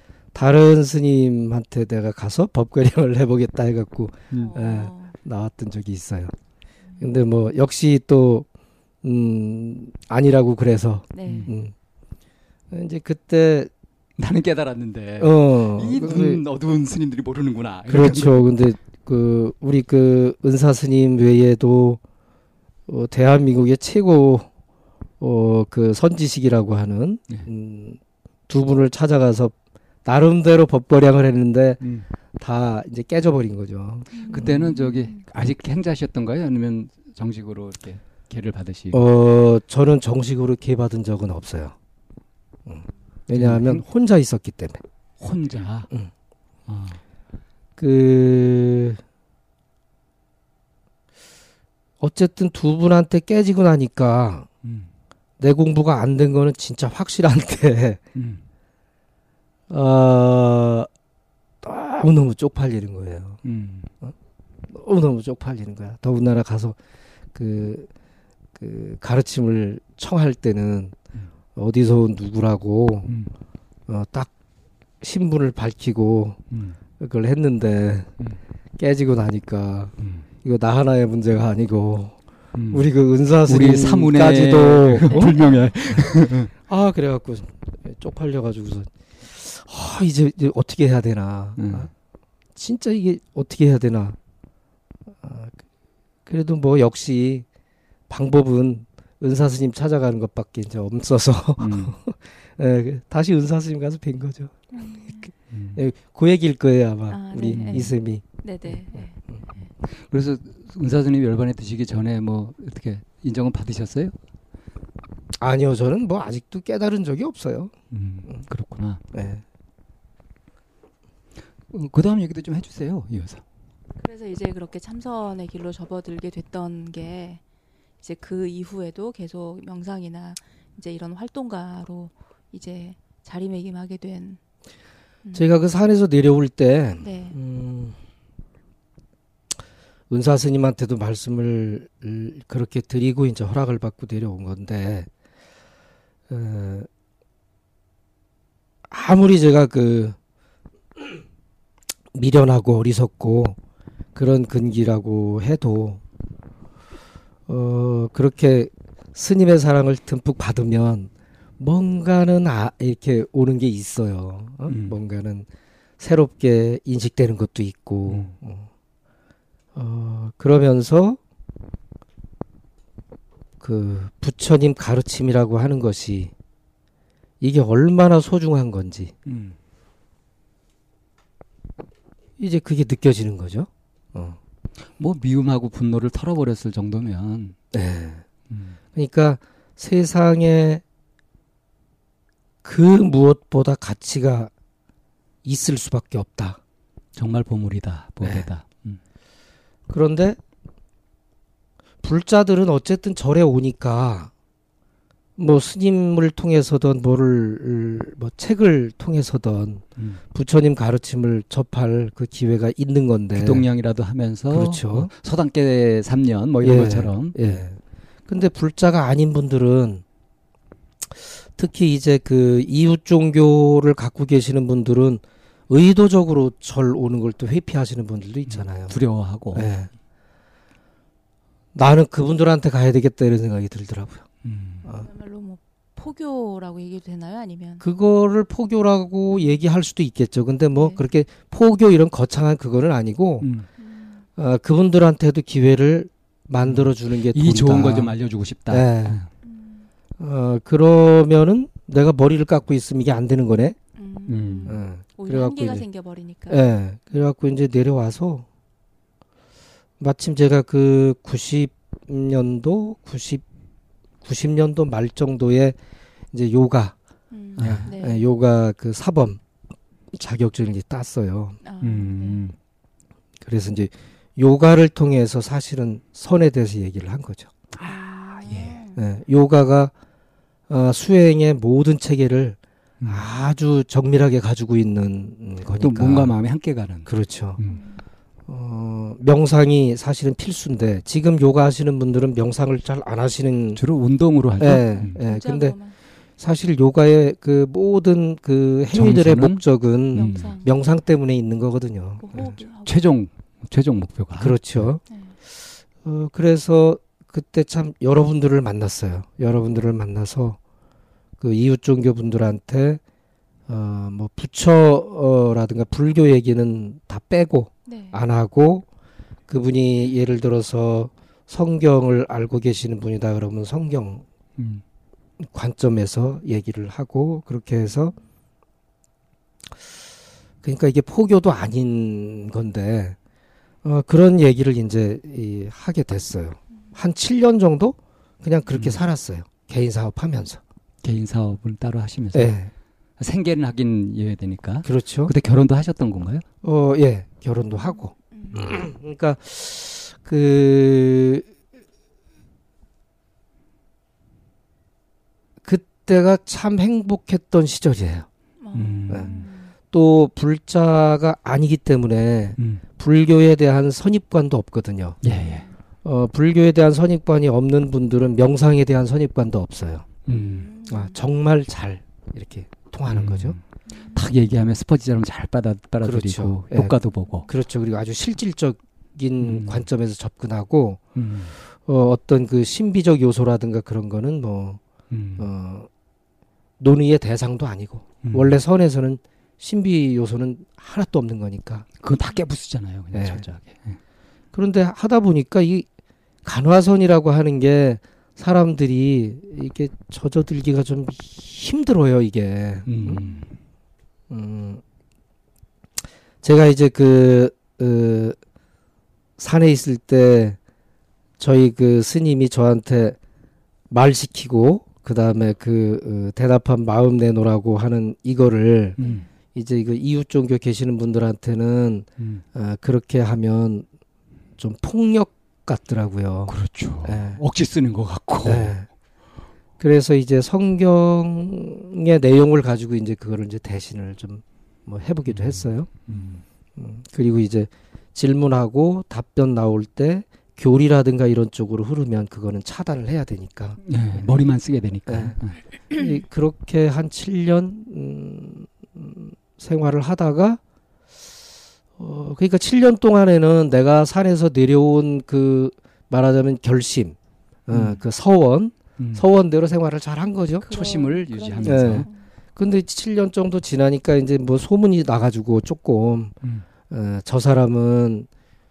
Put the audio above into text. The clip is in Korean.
다른 스님한테 내가 가서 법거령을 해보겠다 해갖고 음. 어. 나왔던 적이 있어요. 근데 뭐 역시 또 음, 아니라고 그래서 네. 음. 이제 그때 나는 깨달았는데 어이 그- 눈 어두운 스님들이 모르는구나. 그렇죠. 근데 그 우리 그 은사 스님 외에도 어, 대한민국의 최고 어, 그 선지식이라고 하는 네. 음, 두 분을 찾아가서 나름대로 법거량을 했는데 음. 다 이제 깨져버린 거죠. 그때는 저기 아직 행자셨던가요? 아니면 정식으로 이렇게 계를 받으시? 어, 저는 정식으로 개 받은 적은 없어요. 음. 왜냐하면 음. 혼자 있었기 때문에. 혼자. 음. 아. 그 어쨌든 두 분한테 깨지고 나니까 음. 내 공부가 안 된 거는 진짜 확실한데 음. 어, 너무 너무 쪽팔리는 거예요. 음. 너무 너무 쪽팔리는 거야. 더군다나 가서 그, 그 가르침을 청할 때는 음. 어디서 온 누구라고 음. 어, 딱 신분을 밝히고 음. 그걸 했는데 음. 깨지고 나니까 음. 이거 나 하나의 문제가 아니고 음. 우리 그 은사 우리 사문의 스님까지도 어? 불명예. 아 그래갖고 쪽팔려가지고서 아 이제, 이제 어떻게 해야 되나 음. 아, 진짜 이게 어떻게 해야 되나. 아, 그래도 뭐 역시 방법은 은사 스님 찾아가는 것밖에 이제 없어서 음. 예, 다시 은사 스님 가서 뵌 거죠. 음. 예, 그 얘기일 거예요 아마 아, 우리 네, 네. 이쌤이. 네네. 네. 그래서 은사 스님 열반에 드시기 전에 뭐 어떻게 인정은 받으셨어요? 아니요 저는 뭐 아직도 깨달은 적이 없어요. 음, 그렇구나. 예. 그 다음 얘기도 좀 해주세요. 이어서. 그래서 이제 그렇게 참선의 길로 접어들게 됐던 게 이제 그 이후에도 계속 명상이나 이제 이런 활동가로 이제 자리매김하게 된. 음. 제가 그 산에서 내려올 때 네. 음, 은사 스님한테도 말씀을 을, 그렇게 드리고 이제 허락을 받고 내려온 건데 어, 아무리 제가 그 미련하고 어리석고 그런 근기라고 해도 어 그렇게 스님의 사랑을 듬뿍 받으면 뭔가는 아, 이렇게 오는 게 있어요. 어? 음. 뭔가는 새롭게 인식되는 것도 있고 음. 어, 어, 그러면서 그 부처님 가르침이라고 하는 것이 이게 얼마나 소중한 건지 음. 이제 그게 느껴지는 거죠. 어. 뭐 미움하고 분노를 털어버렸을 정도면. 네. 음. 그러니까 세상에 그 무엇보다 가치가 있을 수밖에 없다. 정말 보물이다. 보배다. 음. 그런데 불자들은 어쨌든 절에 오니까 뭐 스님을 통해서든 뭐를 뭐 책을 통해서든 음. 부처님 가르침을 접할 그 기회가 있는 건데 기동량이라도 하면서 그렇죠. 어, 서당계 3년 뭐 이런 예, 것처럼 예. 근데 불자가 아닌 분들은 특히 이제 그 이웃 종교를 갖고 계시는 분들은 의도적으로 절 오는 걸 또 회피하시는 분들도 있잖아요. 두려워하고 예. 나는 그분들한테 가야 되겠다 이런 생각이 들더라고요. 음. 어. 그야말로 뭐 포교라고 얘기도 되나요? 아니면 그거를 포교라고 얘기할 수도 있겠죠. 근데 뭐 네. 그렇게 포교 이런 거창한 그거는 아니고 음. 음, 어, 그분들한테도 기회를 만들어 주는 게 이 좋은. 거좀 알려주고 싶다. 네. 음, 어, 그러면은 내가 머리를 깎고 있으면 이게 안 되는 거네. 음, 음. 어. 오히려 그래갖고 한계가 이제- 생겨버리니까. 예. 그래갖고 이제 내려와서 마침 제가 그 90년도 90 90년도 말 정도에 이제 요가 음, 아, 네. 예, 요가 그 사범 자격증을 이제 땄어요. 아, 음. 그래서 이제 요가를 통해서 사실은 선에 대해서 얘기를 한 거죠. 네. 아, 예. 예, 요가가 어, 수행의 모든 체계를 음. 아주 정밀하게 가지고 있는 음, 거니까. 또 몸과 마음이 함께 가는. 그렇죠. 음. 어, 명상이 사실은 필수인데 지금 요가 하시는 분들은 명상을 잘 안 하시는 주로 운동으로 하죠. 예, 음. 예. 근데 사실 요가의 그 모든 그 행위들의? 목적은 음. 명상, 명상 때문에 있는 거거든요. 그 호흡하고. 최종 최종 목표가. 그렇죠. 네. 어, 그래서 그때 참 여러분들을 만났어요. 여러분들을 만나서 그 이웃 종교 분들한테 어, 뭐 부처라든가 불교 얘기는 다 빼고 네. 안 하고 그분이 예를 들어서 성경을 알고 계시는 분이다 그러면 성경 음. 관점에서 얘기를 하고 그렇게 해서 그러니까 이게 포교도 아닌 건데 어, 그런 얘기를 이제 이, 하게 됐어요. 한 7년 정도 그냥 그렇게 음. 살았어요. 개인 사업하면서. 개인 사업을 따로 하시면서 예. 생계는 하긴 해야 되니까. 그렇죠. 그때 결혼도 하셨던 건가요? 어, 예. 결혼도 하고. 음. 그러니까 그 그때가 참 행복했던 시절이에요. 어, 음. 음. 또 불자가 아니기 때문에 음. 불교에 대한 선입관도 없거든요. 예, 예. 어, 불교에 대한 선입관이 없는 분들은 명상에 대한 선입관도 없어요. 음. 아, 정말 잘 이렇게 통하는 음. 거죠. 딱 얘기하면 스퍼지처럼 잘 받아 빨아들이고 그렇죠. 예. 효과도 보고. 그렇죠. 그리고 아주 실질적인 음. 관점에서 접근하고 음. 어, 어떤 그 신비적 요소라든가 그런 거는 뭐 음. 어, 논의의 대상도 아니고 음. 원래 선에서는 신비 요소는 하나도 없는 거니까. 그건 다 깨부수잖아요. 그냥 네. 철저하게. 예. 그런데 하다 보니까 이 간화선이라고 하는 게 사람들이 이게 젖어들기가 좀 힘들어요, 이게. 음. 음, 제가 이제 그, 어, 산에 있을 때 저희 그 스님이 저한테 말 시키고 그 다음에 그 어, 대답한 마음 내놓으라고 하는 이거를 음. 이제 그 이웃 종교 계시는 분들한테는 음. 어, 그렇게 하면 좀 폭력 같더라고요. 그렇죠. 예. 억지 쓰는 것 같고. 네. 그래서 이제 성경의 내용을 가지고 이제 그거를 이제 대신을 좀 뭐 해보기도 했어요. 음. 음, 그리고 이제 질문하고 답변 나올 때 교리라든가 이런 쪽으로 흐르면 그거는 차단을 해야 되니까. 예, 머리만 쓰게 되니까. 네. 예. 이- 그렇게 한 7년 음, 음, 생활을 하다가 어 그러니까 7년 동안에는 내가 산에서 내려온 그 말하자면 결심, 어, 음. 그 서원, 음. 서원대로 생활을 잘 한 거죠. 초심을 유지하면서. 네. 근데 7년 정도 지나니까 이제 뭐 소문이 나가지고 조금 음. 어, 저 사람은